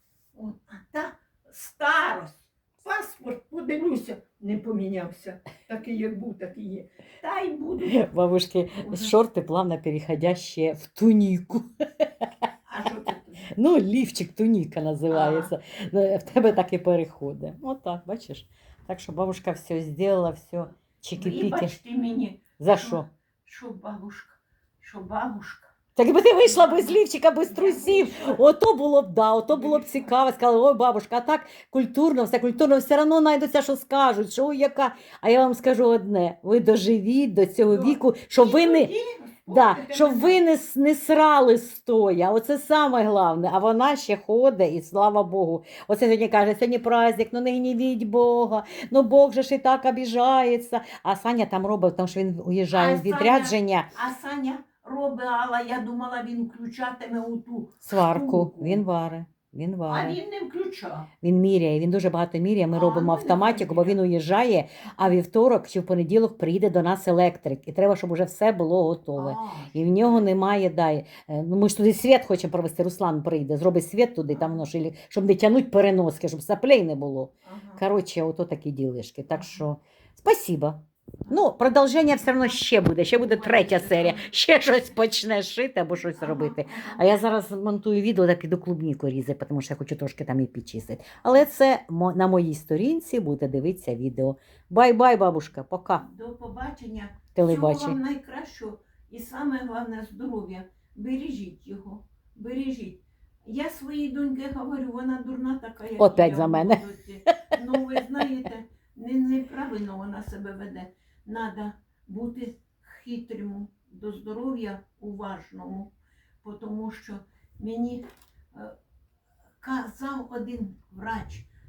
От, а та старость. Паспорт, подивлюся, не помінявся. Такий, як був, такий є. Та й буду. Бабушки, шорти плавно переходящие в туніку. А що це? Ну, лівчик, туніка називається. Ну, В тебе так і переходить. Отак, бачиш? Так що бабушка все зробила, все чики-піки. Вибачте мені. За що? Що бабушка? Що бабушка? Так би ти вийшла без лівчика, без трусів. Ото було б, да, ото було б цікаво. Сказали, ой, бабушка, а так культурно, все культурно, все одно знайдуться, що скажуть, що яка. А я вам скажу одне: ви доживіть до цього Ну, віку, щоб ви не. Да, щоб ви не, не срали стоя. Оце саме головне. А вона ще ходить, і слава Богу. Оце сьогодні каже, сьогодні праздник, ну не гнівіть Бога, ну Бог же ж і так обіжається. А Саня там робить, тому що він уїжджає А в Саня- відрядження А Саня робить, я думала, він включатиме у ту сварку. штуку. Він варе. Він А він не включав. Він міряє, він дуже багато міряє. Ми А, робимо автоматику, бо він уїжджає, а вівторок чи в понеділок приїде до нас електрик. І треба, щоб уже все було готове. А, І в нього немає, дай. е, Ну, ми ж туди світ хочемо провести. Руслан прийде, зробить світ туди, там воно ж, щоб не тянуть переноски, щоб саплей не було. ага. Коротше, ото такі ділишки. Так що спасіба. Ну, продовження все одно ще буде, ще буде третя серія. Ще щось почне шити або щось робити. А я зараз монтую відео та піду клубніку різати, тому що я хочу трошки там і підчистити. Але це на моїй сторінці буде дивитися відео. Бай-бай, бабушка, пока. До побачення. Всього Телебачення. вам найкращого і саме головне здоров'я. Бережіть його, бережіть. Я своїй доньки говорю, вона дурна така, як Опять я за мене. молодості. Ну, ви знаєте, не, неправильно вона себе Надо бути хитрим до здоров'я уважному, тому що мені е, казав один врач,